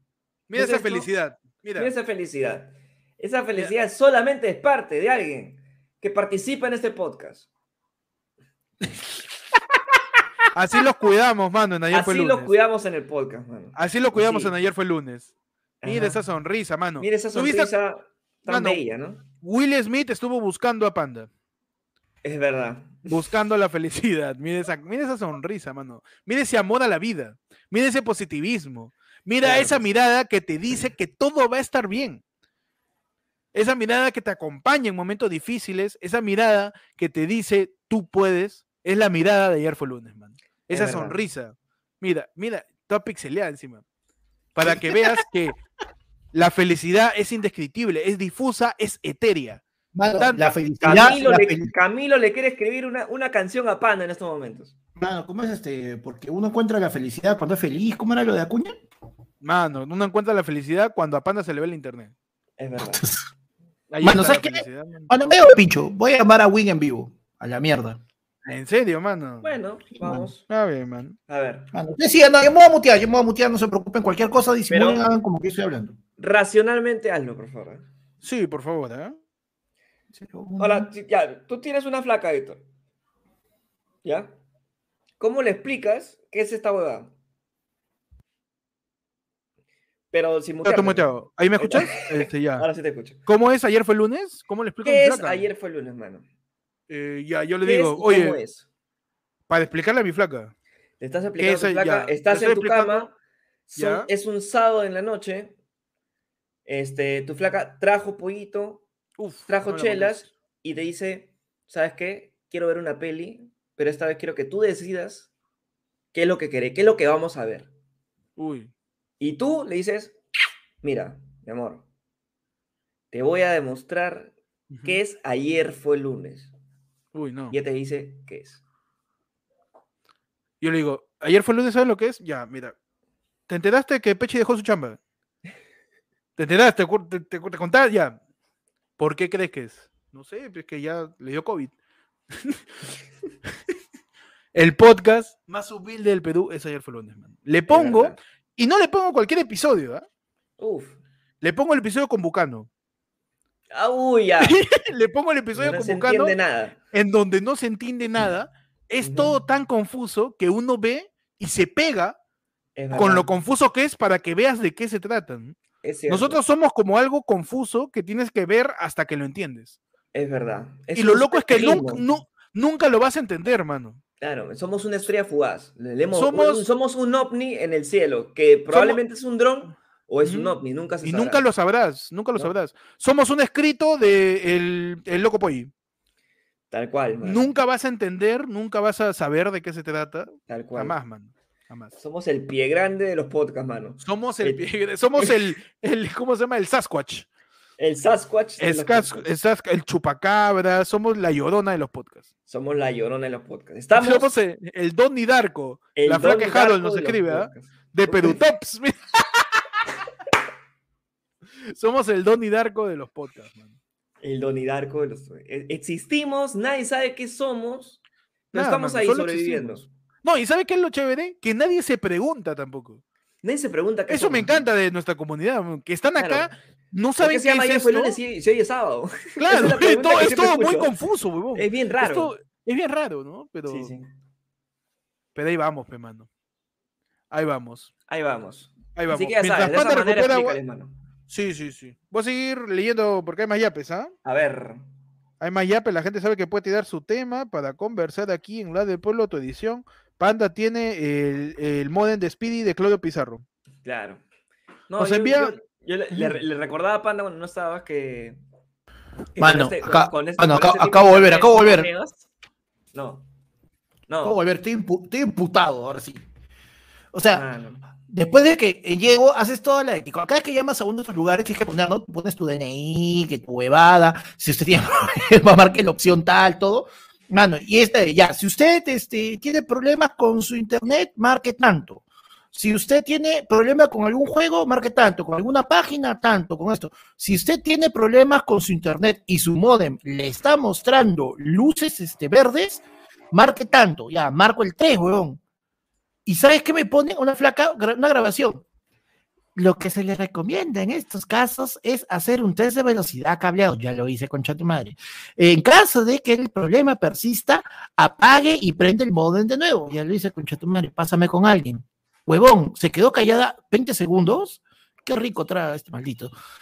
Mira ¿es esa esto? felicidad. Mira. Mira esa felicidad. Esa felicidad solamente es parte de alguien que participa en este podcast. Así los cuidamos, mano, en ayer fue Así lunes. los cuidamos en el podcast, mano. Así lo cuidamos Sí. en ayer fue lunes. Mira Ajá. esa sonrisa, mano. Mira esa ¿Tú viste- sonrisa tan Mano. bella, ¿no? Will Smith estuvo buscando a Panda, Es verdad. buscando la felicidad. Mira esa, mira esa sonrisa, mano. Mira ese amor a la vida. Mira ese positivismo. Mira Claro, esa pues. mirada que te dice que todo va a estar bien. Esa mirada que te acompaña en momentos difíciles, esa mirada que te dice tú puedes, es la mirada de ayer fue lunes, mano. Es Esa verdad. sonrisa. Mira, mira, toda pixeleada encima. Para que veas que la felicidad es indescriptible, es difusa, es etérea. Mano, Tanto- la felicidad. Camilo, la le, fel- Camilo le quiere escribir una, una canción a Panda en estos momentos. Mano, ¿cómo es este? Porque uno encuentra la felicidad cuando es feliz. ¿Cómo era lo de Acuña? Mano, uno encuentra la felicidad cuando a Panda se le ve el internet. Es verdad. Ahí Mano, está la ¿sabes qué? felicidad, mano. Mano, veo pincho. Voy a llamar a Wing en vivo. A la mierda. En serio, mano. Bueno, vamos. A ver, mano. A ver. Mano, ustedes sigan, no, yo me voy a mutear, yo me voy a mutear, no se preocupen. Cualquier cosa disimulen, Pero- hagan como que estoy hablando. Racionalmente hazlo, por favor. Sí, por favor, ¿ah? Ahora, si- ya, tú tienes una flaca, Héctor. ¿Ya? ¿Cómo le explicas qué es esta huevada? Pero Ya, sin tú mutearme, ¿no? muteado. ¿Ahí me Ahí está. escuchas? Este, ya. Ahora sí te escucho. ¿Cómo es? ¿Ayer fue lunes? ¿Cómo le explico a mi ¿Qué es flaca? ayer fue el lunes, mano? Eh, ya, yo le ¿Qué es digo, y cómo oye, es? para explicarle a mi flaca. Le estás explicando a es tu el- flaca, ya, estás le en estoy tu explicando, cama, son- ya. es un sábado en la noche, este, tu flaca trajo pollito, Uf, trajo no la chelas y te dice, ¿sabes qué? Quiero ver una peli, pero esta vez quiero que tú decidas qué es lo que querés, qué es lo que vamos a ver. conozco. Uy. Y tú le dices, mira, mi amor, te voy a demostrar ujú. qué es ayer fue lunes. Uy, no. Y ella te dice, ¿qué es? Yo le digo, ayer fue lunes, ¿sabes lo que es? Ya, mira. ¿Te enteraste que Pechi dejó su chamba? ¿Te enteraste? ¿Te, acuer- te, te acuer- te contaba? Ya. ¿Por qué crees que es? No sé, es que ya le dio COVID. El podcast más humilde del Perú es ayer fue lunes, man. Le pongo, verdad. y no le pongo cualquier episodio, ¿ah? Uf. Le pongo el episodio con Bucano. Ah, uy, ya. Le pongo el episodio No con se Bucano entiende nada. en donde no se entiende nada. Es Ujú. todo tan confuso que uno ve y se pega Es con verdad, lo confuso que es para que veas de qué se tratan. es cierto, Nosotros somos como algo confuso que tienes que ver hasta que lo entiendes. Es verdad. y lo un loco es que nunca, espejismo. nu- nunca lo vas a entender, mano. Claro, somos una estrella fugaz. Le- le hemos- un- Somos- un- somos un ovni en el cielo, que probablemente es un dron o es un Ujú. ovni, nunca se Y sabrá. nunca lo sabrás, nunca lo No. sabrás. Somos un escrito de el, el Loco Polly. Tal cual, man. Nunca vas a entender, nunca vas a saber de qué se trata. Tal cual. Jamás, mano. Jamás. Somos el pie grande de los podcasts, mano. Somos el, somos el, el, ¿cómo se llama? El Sasquatch. El Sasquatch. de El, los cas- podcasts. el Sas- el chupacabra, somos la llorona de los podcasts. Somos la llorona de los podcasts. Estamos Somos el, el Donnie Darko, el la flaca Harold Don Darko nos de los escribe, ¿ah? podcasts. De Perú Tops. mira. somos el Donnie Darko de los podcasts, mano. El Donnie Darko de los... e- Existimos, nadie sabe qué somos, pero Nada, estamos mano, ahí solo sobreviviendo. No, y ¿sabe qué es lo chévere? Que nadie se pregunta tampoco. Nadie se pregunta qué Eso me somos. encanta de nuestra comunidad, man, que están Claro. acá, no ¿Por qué saben se qué llama es ayer fue esto. lunes y y hoy es sábado? Claro, la es pregunta todo, que es siempre todo muy escucho. confuso, huevón. Es bien raro. Esto es bien raro, ¿no? Pero, Sí, sí. pero ahí vamos, pe mano. Ahí vamos. Ahí vamos. Ahí vamos. Así que ya sabes, de esa Panda manera recupera- explícales, mano. Sí, sí, sí. Voy a seguir leyendo porque hay más yapes, ¿ah? A ver, Hay más yapes, la gente sabe que puede tirar su tema para conversar aquí en La del Pueblo, tu edición. Panda tiene el, el modem de Speedy de Claudio Pizarro. claro. No, Nos yo, envía- yo- yo le, le- le recordaba a Panda cuando no estabas que... que este, Mano, acá- mano, acá- tipo acabo de volver, de- acabo de volver. monedas- No. No. ¿Cómo volver? Estoy, impu- estoy imputado, ahora sí. O sea, mano. después de que eh, llego, haces toda la. que Cada vez que llamas a uno de esos lugares, tienes que poner, ¿no? Pones tu DNI, que tu huevada. Si usted tiene problema, marque la opción tal, todo. Mano, y esta de ya. Si usted este, tiene problemas con su internet, marque tanto. Si usted tiene problemas con algún juego, marque tanto. Con alguna página, tanto. Con esto. Si usted tiene problemas con su internet y su modem le está mostrando luces este, verdes, marque tanto. Ya, marco el 3, weón. ¿Y sabes qué me pone? Una flaca, gra- una grabación. Lo que se le recomienda en estos casos es hacer un test de velocidad cableado. Ya lo hice con chat madre. En caso de que el problema persista, apague y prende el modem de nuevo. Ya lo hice con chat madre. Pásame con alguien. Huevón, se quedó callada 20 segundos. Qué rico traga este maldito.